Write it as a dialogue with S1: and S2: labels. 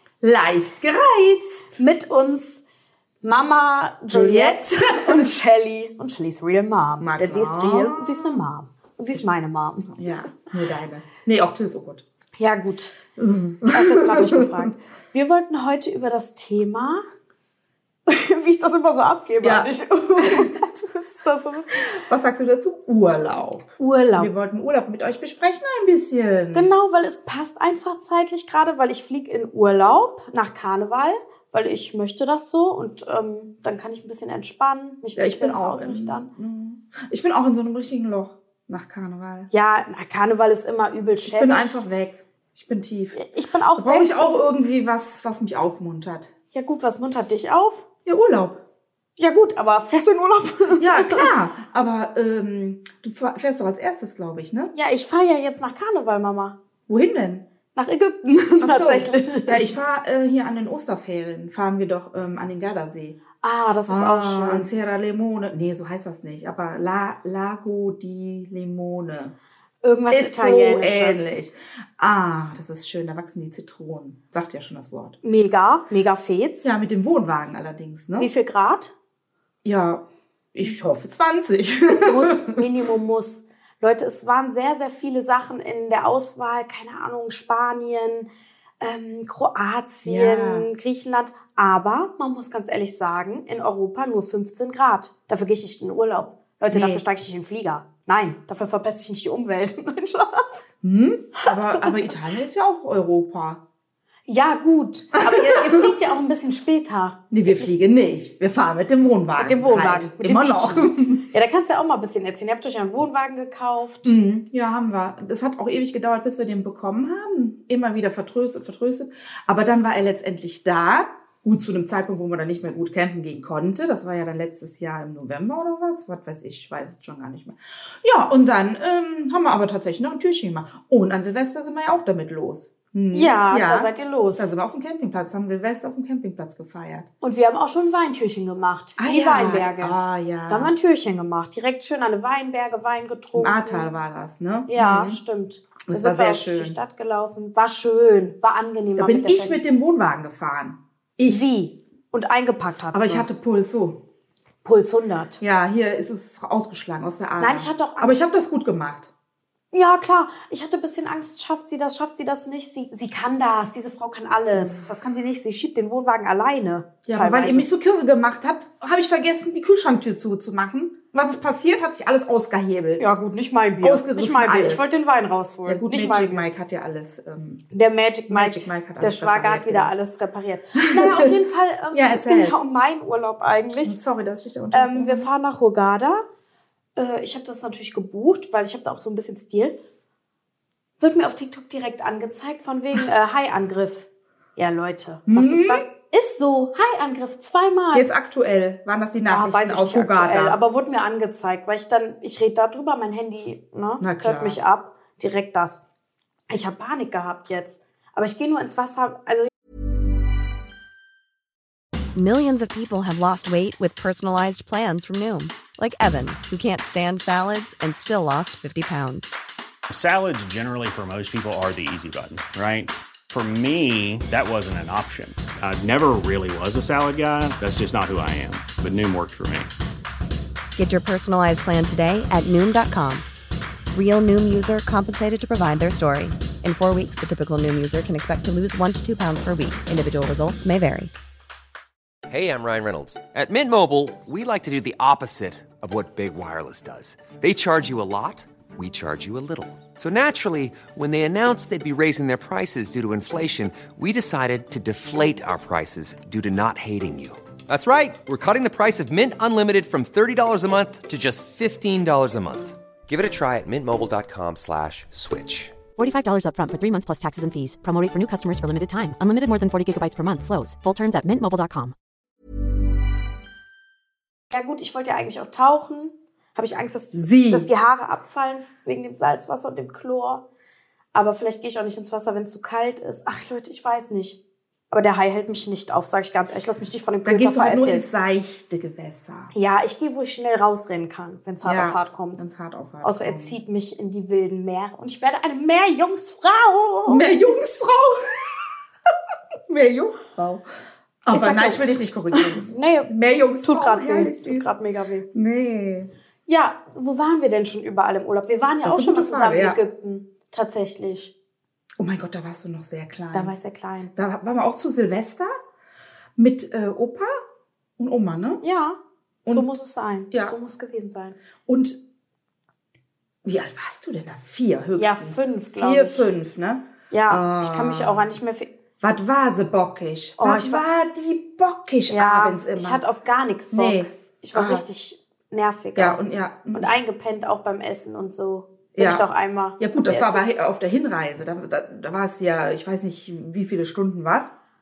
S1: Leicht gereizt.
S2: mit uns Mama Juliette und Shelly. Und Shelly ist real Mom.
S1: Mag
S2: Denn sie ist
S1: Mom.
S2: real und sie ist eine Mom. Und sie ist meine Mom.
S1: Ja, nur deine. Nee, auch Tills, oh Gott.
S2: Ja, gut. Also, Hast du jetzt gerade nicht gefragt. Wir wollten heute über das Thema, wie ich das immer so abgebe.
S1: Ja.
S2: Ich, du bist das, du bist
S1: Was sagst du dazu? Urlaub.
S2: Urlaub.
S1: Wir wollten Urlaub mit euch besprechen ein bisschen.
S2: Genau, weil es passt einfach zeitlich gerade, weil ich fliege in Urlaub nach Karneval, weil ich möchte das so und ähm, dann kann ich ein bisschen entspannen, mich ein
S1: Ja, ich
S2: bisschen
S1: bin auch
S2: ausnüchtern.
S1: in, Ich bin auch in so einem richtigen Loch nach Karneval.
S2: Ja, na, Karneval ist immer übel
S1: Ich
S2: schäbig.
S1: bin einfach weg. Ich bin tief.
S2: Ich bin auch
S1: Brauche
S2: weg.
S1: ich auch irgendwie was, was mich aufmuntert.
S2: Ja gut, was muntert dich auf?
S1: Ja, Urlaub.
S2: Ja gut, aber fährst du in Urlaub?
S1: Ja, klar. Aber ähm, du fahr- fährst doch als erstes, glaube ich, ne?
S2: ja, ich fahre ja jetzt nach Karneval, Mama.
S1: Wohin denn?
S2: Nach Ägypten
S1: Ach so.
S2: tatsächlich.
S1: Ja, ich fahre äh, hier an den Osterferien, fahren wir doch ähm, an den Gardasee.
S2: Ah, das ist auch
S1: An
S2: schön.
S1: Sierra Limone. Nee, so heißt das nicht, aber La Lago di Limone.
S2: Irgendwas
S1: ist so
S2: Italienisches.
S1: ähnlich. Ah, das ist schön, da wachsen die Zitronen. Sagt ja schon das Wort.
S2: Mega, mega fetz.
S1: Ja, mit dem Wohnwagen allerdings,
S2: Wie
S1: ne?
S2: viel Grad?
S1: Ja, ich hoffe 20.
S2: muss, Minimum muss. Leute, es waren sehr, sehr viele Sachen in der Auswahl. Keine Ahnung, Spanien, ähm, Kroatien,
S1: Ja.
S2: Griechenland. Aber man muss ganz ehrlich sagen, in Europa nur 15 Grad. Dafür gehe ich nicht in den Urlaub. Leute,
S1: Nee.
S2: dafür steige ich nicht in den Flieger. Nein, dafür verpeste ich nicht die Umwelt. Nein, Spaß.
S1: aber, aber Italien ist ja auch Europa.
S2: Ja, gut. Aber ihr, ihr fliegt ja auch ein bisschen später.
S1: Nee, wir fliegen nicht. Wir fahren mit dem Wohnwagen.
S2: Mit dem Wohnwagen.
S1: Halt.
S2: Mit
S1: Immer
S2: dem
S1: noch.
S2: Mieten. Ja, da kannst du ja auch mal ein bisschen erzählen. Ihr habt euch ja einen Wohnwagen gekauft.
S1: Mhm, Ja, haben wir. Das hat auch ewig gedauert, bis wir den bekommen haben. Immer wieder vertröstet, vertröstet. Aber dann war er letztendlich da. Gut, zu einem Zeitpunkt, wo man dann nicht mehr gut campen gehen konnte. Das war ja dann letztes Jahr im November oder was? Was weiß ich, ich weiß es schon gar nicht mehr. Ja, und dann ähm, haben wir aber tatsächlich noch ein Türchen gemacht. Oh, Und an Silvester sind wir ja auch damit los. Mhm.
S2: Ja, da seid ihr los.
S1: Da sind wir auf dem Campingplatz, haben Silvester auf dem Campingplatz gefeiert.
S2: Und wir haben auch schon Weintürchen gemacht.
S1: Ah
S2: die
S1: ja,
S2: Weinberge.
S1: ah ja.
S2: Da haben wir ein Türchen gemacht. Direkt schön an den Weinberge Wein
S1: Im
S2: getrunken.
S1: Ahrtal war das, ne?
S2: Ja,
S1: Mhm.
S2: stimmt. Da
S1: Das
S2: sind
S1: war
S2: wir
S1: sehr
S2: auch durch
S1: schön.
S2: die Stadt gelaufen. War schön. War angenehm.
S1: Da
S2: war
S1: bin
S2: der
S1: ich
S2: Family.
S1: mit dem Wohnwagen gefahren. Ich.
S2: sie. Und eingepackt hat
S1: Aber
S2: sie.
S1: ich hatte Puls so.
S2: Puls 100. Ja,
S1: Ja, hier ist es ausgeschlagen aus der Ader.
S2: Nein, ich hatte auch Angst.
S1: Aber ich habe das gut gemacht.
S2: klar. Ich hatte ein bisschen Angst. Schafft sie das? Schafft sie das nicht? Sie, sie kann das. Diese Frau kann alles. Was kann sie nicht? Sie schiebt den Wohnwagen alleine.
S1: Ja, aber weil
S2: teilweise.
S1: ihr mich so kirre gemacht habt, habe ich vergessen, die Kühlschranktür zuzumachen. Was ist passiert? Hat sich alles ausgehebelt.
S2: Ja, gut, nicht mein Bier.
S1: Ausgerissen
S2: Nicht mein Bier.
S1: alles.
S2: Ich wollte den Wein rausholen.
S1: Ja, gut,
S2: nicht mein
S1: Magic
S2: Bier.
S1: Mike hat ja alles. Ähm,
S2: Der Magic Mike,
S1: Magic Mike hat
S2: der
S1: alles
S2: Schwager hat
S1: repariert,
S2: wieder
S1: ja.
S2: alles repariert. Naja, auf jeden Fall ähm,
S1: Ja,
S2: es
S1: erzähl.
S2: ging ja um meinen Urlaub eigentlich.
S1: sorry, dass ich da unter.
S2: Ähm, wir fahren nach Hurghada. Äh, ich habe das natürlich gebucht, weil ich habe da auch so ein bisschen Stil. Wird mir auf TikTok direkt angezeigt von wegen äh, Hai-Angriff. Ja, Leute, was
S1: Hm?
S2: ist das? Ist so, Hai-Angriff zweimal.
S1: Jetzt aktuell waren das die
S2: Ah, weiß
S1: Nachrichten
S2: ich
S1: aus
S2: nicht aktuell,
S1: Hogada.
S2: aber wurde mir angezeigt, weil ich dann, ich rede darüber, mein Handy ne,
S1: Na klar.
S2: hört mich ab, direkt das. Ich habe Panik gehabt jetzt, aber ich gehe nur ins Wasser, also
S3: Millions of people have lost weight with personalized plans from Noom, like Evan, who can't stand salads and still lost 50 pounds.
S4: Salads, generally, for most people, are the easy button, right? For me, that wasn't an option. I never really was a salad guy. That's just not who I am. But Noom worked for me.
S3: Get your personalized plan today at Noom.com. Real Noom user compensated to provide their story. In four weeks, the typical Noom user can expect to lose one to two pounds per week. Individual results may vary.
S5: Hey, I'm Ryan Reynolds. At Mint Mobile, we like to do the opposite of what Big Wireless does. They charge you a lot, we charge you a little. So naturally, when they announced they'd be raising their prices due to inflation, we decided to deflate our prices due to not hating you. That's right. We're cutting the price of Mint Unlimited from $30 a month to just $15 a month. Give it a try at mintmobile.com slash switch.
S6: $45 upfront for three months plus taxes and fees. Promo rate for new customers for limited time. Unlimited more than 40 gigabytes per month. Slows. Full terms at mintmobile.com.
S2: ja gut, ich wollte ja eigentlich auch tauchen, habe ich Angst, dass,
S1: Sie.
S2: dass die Haare abfallen wegen dem Salzwasser und dem Chlor. Aber vielleicht gehe ich auch nicht ins Wasser, wenn es zu kalt ist. Ach Leute, ich weiß nicht. Aber der Hai hält mich nicht auf, sage ich ganz ehrlich. Lass mich nicht von dem
S1: Dann
S2: Köter
S1: gehst du halt nur
S2: veräppeln.
S1: ins seichte Gewässer.
S2: Ja, ich gehe, wo ich schnell rausrennen kann, wenn es hart auf hart kommt.
S1: Wenn's hart auf hart
S2: Außer er
S1: kommt.
S2: zieht mich in die wilden Meere und ich werde eine Meerjungsfrau.
S1: Mehr Jungsfrau. Mehr Jungfrau.
S2: Ich
S1: Aber
S2: sag
S1: nein,
S2: Jungs.
S1: ich will dich nicht korrigieren.
S2: Nee,
S1: Mehr Jungsfrau.
S2: tut gerade weh.
S1: herrlich
S2: Tut
S1: süß.
S2: gerade mega weh.
S1: Nee.
S2: Ja, wo waren wir denn schon überall im Urlaub? Wir waren ja
S1: Das ist
S2: auch schon
S1: eine
S2: mal
S1: gute
S2: zusammen
S1: Frage,
S2: in
S1: ja.
S2: Ägypten. Tatsächlich.
S1: Oh mein Gott, da warst du noch sehr klein.
S2: Da war ich sehr klein.
S1: Da waren wir auch zu Silvester mit äh, Opa und Oma, ne?
S2: Ja, so
S1: Und-
S2: muss es sein.
S1: Ja.
S2: So muss es gewesen sein.
S1: Und wie alt warst du denn da? Vier
S2: Ja,
S1: höchstens.
S2: fünf, glaub
S1: Vier,
S2: ich.
S1: fünf, ne?
S2: Ja, ich kann mich
S1: Ah.
S2: auch an nicht mehr... viel-
S1: Was war sie bockig?
S2: Oh,
S1: Was
S2: ich
S1: war,
S2: war-
S1: die bockig
S2: Ja,
S1: abends immer?
S2: Ah, ich hatte auf gar nichts Bock.
S1: Nee.
S2: Ich war
S1: Ah.
S2: richtig nervig.
S1: ja, und ja.
S2: Und eingepennt auch beim Essen und so. Bin ich doch einmal.
S1: Ja gut, das war
S2: erzählt.
S1: aber auf der Hinreise. Da, da, da war es ja, ich weiß nicht, wie viele Stunden war.